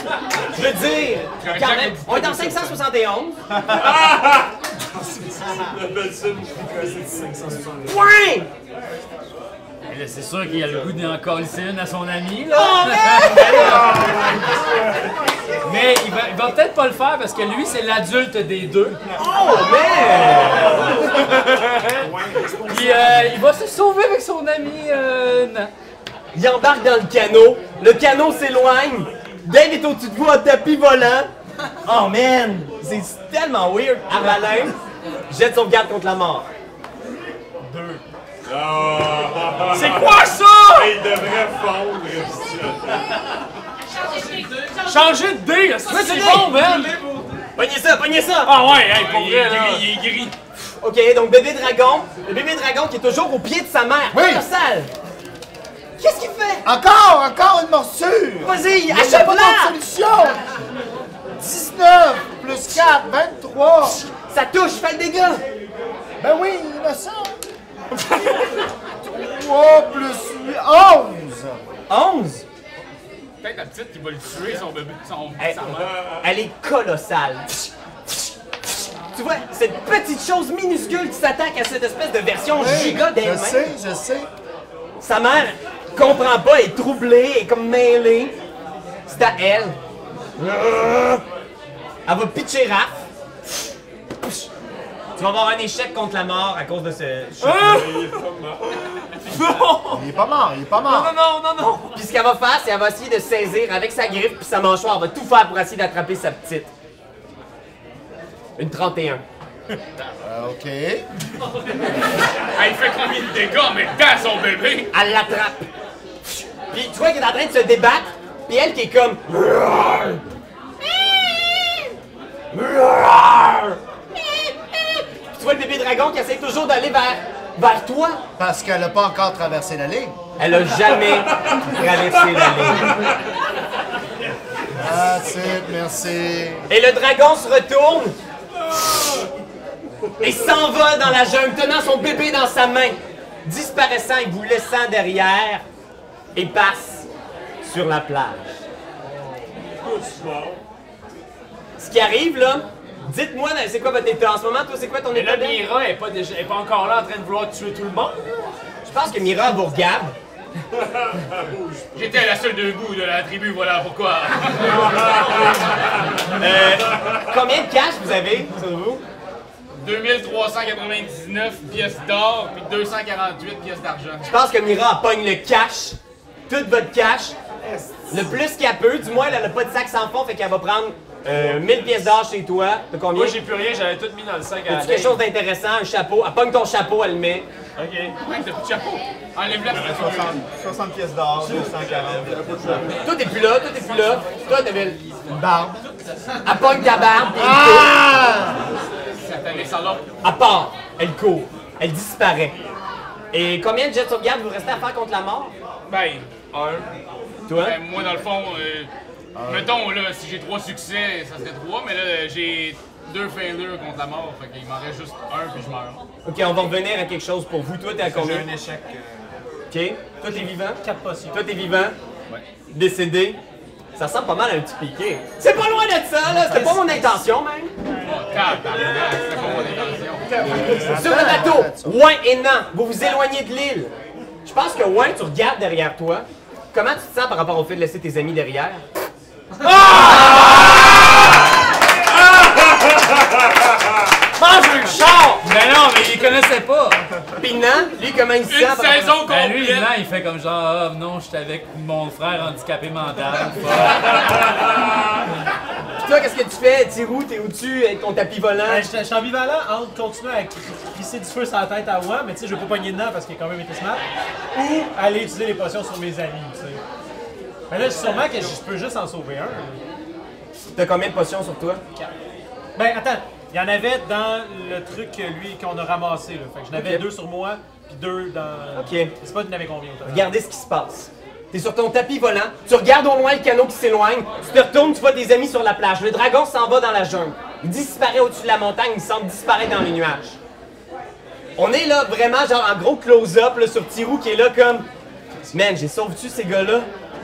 Je veux dire, quand même, on est en 571. Le bel film qui 560. Point! Mais là, C'est sûr qu'il a le goût d'en coller une à son ami. Là. Oh, Mais il va, il va peut-être pas le faire parce que lui, c'est l'adulte des deux. Oh, man! Puis euh, il va se sauver avec son ami. euh, Nan. Il embarque dans le canot, le canot s'éloigne, Dave est au-dessus de vous en tapis volant. Oh man, c'est tellement weird. Arbalin, jette son garde contre la mort. C'est quoi ça? Il devrait fondre ici. Changer de dé! Ouais, C'est c'est c'est bon, vrai. man! Pognez ça, pognez ça! Ah ouais, hey, pour Il est vrai, là. gris, il est gris. Ok, donc bébé dragon, le bébé dragon qui est toujours au pied de sa mère. Oui. Colossal. Qu'est-ce qu'il fait? Encore, encore une morsure! Vas-y, Il n'y a pas achète-la! d'autre solution! 19 plus 4, 23! Ça touche, fais le dégât! Ben oui, il me semble! 3 plus 8, 11! 11! Peut-être la petite qui va le tuer, son bébé, son Elle, sa mère. elle est colossale. Tu vois, cette petite chose minuscule qui s'attaque à cette espèce de version giga Je d'elle-même. sais, je sais. Sa mère comprend pas, est troublée, est comme mêlée. C'est à elle. Elle va pitcher Raph. Tu vas avoir un échec contre la mort à cause de ce choc. Il est pas mort, il est pas mort. non, non, non! Puis ce qu'elle va faire, c'est qu'elle va essayer de saisir avec sa griffe puis sa mâchoire. Elle va tout faire pour essayer d'attraper sa petite. Une 31. Euh, ok. Ah, il fait combien de dégâts en même temps à son bébé? Elle l'attrape. Puis tu vois qu'elle est en train de se débattre, puis elle qui est comme. Puis tu vois le bébé dragon qui essaie toujours d'aller vers, vers toi. Parce qu'elle n'a pas encore traversé la ligne. Elle a jamais traversé la ligne. That's it, merci. Et le dragon se retourne et s'envole dans la jungle, tenant son bébé dans sa main, disparaissant et vous laissant derrière, et passe sur la plage. Ce qui arrive là, dites-moi là, c'est quoi votre état en ce moment, toi c'est quoi ton Mais état là, Dan? Mira est pas, déjà, est pas encore là en train de vouloir tuer tout le monde. Je pense que Mira vous regarde. J'étais la seule debout de la tribu, voilà pourquoi. Combien de cash vous avez sur vous? 2399 pièces d'or, puis 248 pièces d'argent. Je pense que Mira elle pogne le cash, toute votre cash, le plus qu'elle peut, du moins elle n'a pas de sac sans fond, fait qu'elle va prendre Euh, 1000 pièces d'or chez toi. T'as combien? Moi, j'ai Ben. plus rien, j'avais tout mis dans le sac à As-tu quelque Dave. chose d'intéressant? Un chapeau? Elle pogne ton chapeau, elle le met. Ok. Ouais, t'as plus de chapeau. Enlève-la. Il y aurait 60, 60 pièces d'or, 240. Toi, t'es plus là, toi, t'es plus là. Toi, t'avais une barbe. Elle pogne ta barbe. et elle Ah! Ça t'avait ça là. court. Elle part. Elle court. Elle disparaît. Et combien de jets de sauvegarde vous restez à faire contre la mort? Ben, un. Toi? Ben, moi, dans le fond, euh, mettons, là, si j'ai trois succès, ça serait trois, mais là, j'ai deux failures contre la mort, fait qu'il m'en reste juste un, puis je meurs. Ok, on va revenir à quelque chose pour vous. Toi, t'es à combien? J'ai un échec. euh. Ok. Toi, t'es vivant? Quatre potions. Toi, t'es vivant? Décédé? Ça ressemble pas mal à un petit piqué. C'est pas loin de ça, là! C'était pas mon intention, même! C'est pas mon intention. Sur le bateau, Ouin et Nan, vous vous éloignez de l'île. Je pense que Ouin, tu regardes derrière toi. Comment tu te sens par rapport au fait de laisser tes amis derrière? Ah! Mange le char! Mais Ben non, mais il connaissait pas! Puis Nan, lui, comment il se sent? Une par rapport- saison Ben lui, complète. là, il fait comme genre, ah non, j'étais avec mon frère handicapé mental. Fuck. Puis toi, qu'est-ce que tu fais? T'es où? T'es où tu? Avec ton tapis volant? Ben, je je suis ambivalent entre continuer à cr- crisser du feu sur la tête à moi, mais tu sais, je veux pas pogner dedans parce qu'il a quand même été smart, ou aller utiliser les potions sur mes amis, tu sais. Mais là, sûrement que je peux juste en sauver un. là. T'as combien de potions sur toi? Ben, attends, il y en avait dans le truc, que lui, qu'on a ramassé, là. Fait que j'en avais Ok. deux sur moi, puis deux dans... Ok. Je sais pas, tu en avais combien au total? Regardez ce qui se passe. T'es sur ton tapis volant, tu regardes au loin le canot qui s'éloigne, tu te retournes, tu vois tes amis sur la plage. Le dragon s'en va dans la jungle. Il disparaît au-dessus de la montagne, il semble disparaître dans les nuages. On est là vraiment, genre en gros close-up là, sur Tirou qui est là comme Man, j'ai sauvé-tu ces gars-là?